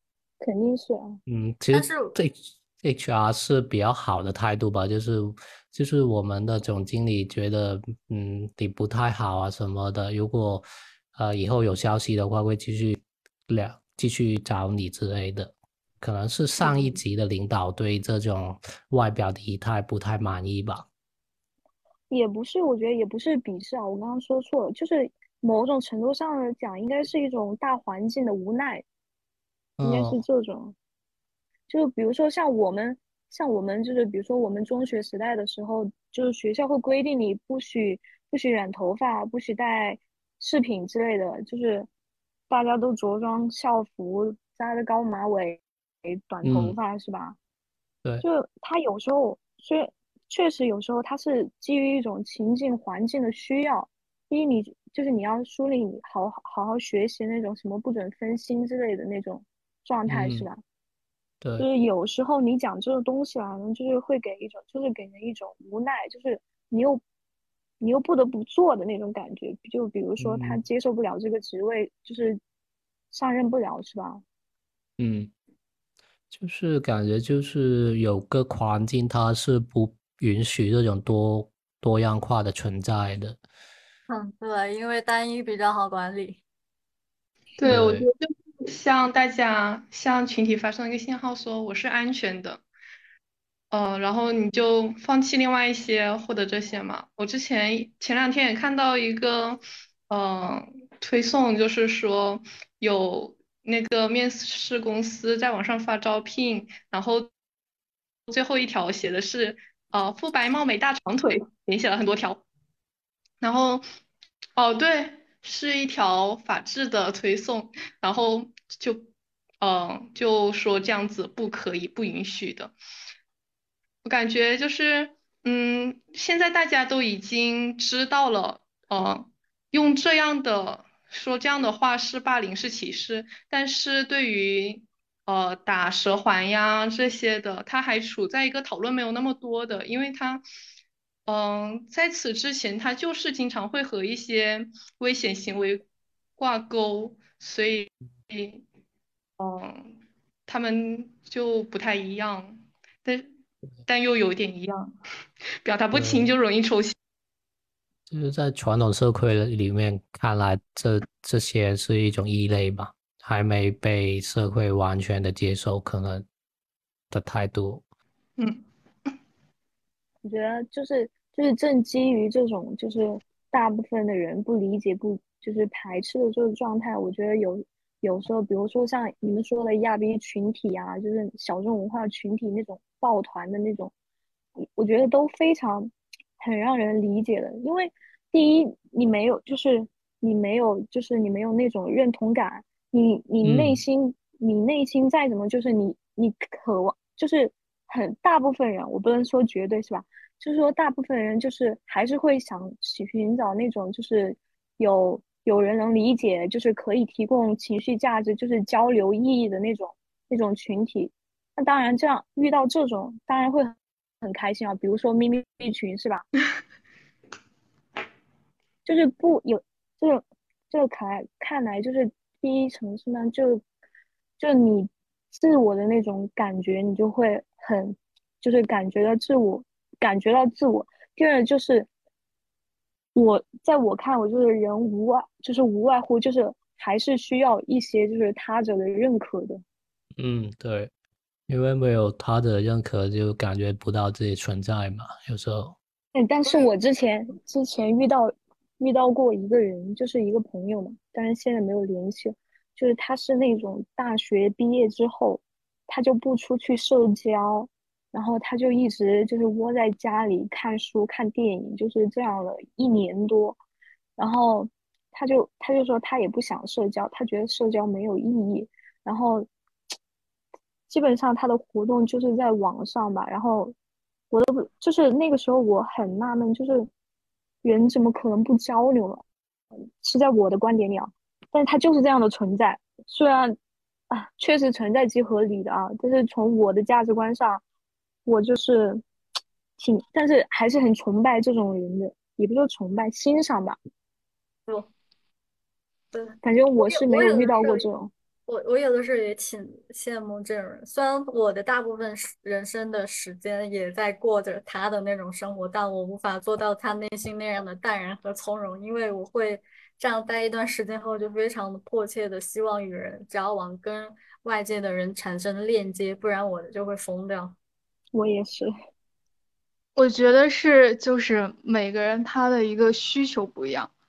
肯定是啊。嗯，其实这 HR 是比较好的态度吧，就是就是我们的总经理觉得，嗯，你不太好啊什么的。如果呃以后有消息的话，会继续聊，继续找你之类的。可能是上一级的领导对这种外表的仪态不太满意吧。也不是，我觉得也不是鄙视啊，我刚刚说错了，就是。某种程度上来讲，应该是一种大环境的无奈，应该是这种。就比如说像我们，像我们就是比如说我们中学时代的时候，就是学校会规定你不许不许染头发，不许戴饰品之类的，就是大家都着装校服，扎着高马尾，短头发是吧？对。就他有时候确确实有时候他是基于一种情境环境的需要，第一你。就是你要梳理你好好好好学习那种什么不准分心之类的那种状态是吧？对，就是有时候你讲这个东西啊，就是会给一种，就是给人一种无奈，就是你又你又不得不做的那种感觉。就比如说他接受不了这个职位，就是上任不了，是吧？嗯，就是感觉就是有个环境，它是不允许这种多多样化的存在的。嗯，对，因为单一比较好管理。对，我觉得就向大家向群体发送一个信号，说我是安全的。呃，然后你就放弃另外一些，获得这些嘛。我之前前两天也看到一个，呃，推送，就是说有那个面试公司在网上发招聘，然后最后一条写的是，呃，肤白貌美大长腿，连写了很多条。然后，哦，对，是一条法制的推送，然后就，嗯，就说这样子不可以，不允许的。我感觉就是，嗯，现在大家都已经知道了，呃，用这样的说这样的话是霸凌是歧视，但是对于呃打蛇环呀这些的，他还处在一个讨论没有那么多的，因为他，嗯，在此之前他就是经常会和一些危险行为挂钩，所以，嗯，他们就不太一样，但。但又有点一样，表达不清就容易抽象。就是在传统社会里面看来，这这些是一种异类吧，还没被社会完全的接受，可能的态度。嗯，我觉得就是就是正基于这种就是大部分的人不理解不就是排斥的这个状态，我觉得有有时候，比如说像你们说的亚逼群体啊，就是小众文化群体那种。抱团的那种，我觉得都非常很让人理解的。因为第一，你没有，就是你没有，就是你没有那种认同感。你你内心，你内心再怎么，就是你你渴望，就是很大部分人，我不能说绝对是吧？就是说大部分人就是还是会想去寻找那种就是有有人能理解，就是可以提供情绪价值，就是交流意义的那种那种群体。那当然，这样遇到这种当然会很开心啊。比如说咪咪群是吧？就是不有这个这个看看来就是第一层次呢，就就你自我的那种感觉，你就会很就是感觉到自我，感觉到自我。第二就是我在我看，我就是人无外就是无外乎就是还是需要一些就是他者的认可的。嗯，对。因为没有他的认可，就感觉不到自己存在嘛。有时候，嗯，但是我之前之前遇到遇到过一个人，就是一个朋友嘛，但是现在没有联系。就是他是那种大学毕业之后，他就不出去社交，然后他就一直就是窝在家里看书、看电影，就是这样了一年多。然后他就他就说他也不想社交，他觉得社交没有意义。然后。基本上他的活动就是在网上吧，然后我都不就是那个时候我很纳闷，就是人怎么可能不交流呢？是在我的观点里啊，但是他就是这样的存在。虽然啊，确实存在即合理的啊，但是从我的价值观上，我就是挺，但是还是很崇拜这种人的，也不说崇拜，欣赏吧。对，感觉我是没有遇到过这种。我我有的时候也挺羡慕这种人，虽然我的大部分人生的时间也在过着他的那种生活，但我无法做到他内心那样的淡然和从容，因为我会这样待一段时间后，就非常的迫切的希望与人交往，跟外界的人产生链接，不然我的就会疯掉。我也是，我觉得是就是每个人他的一个需求不一样，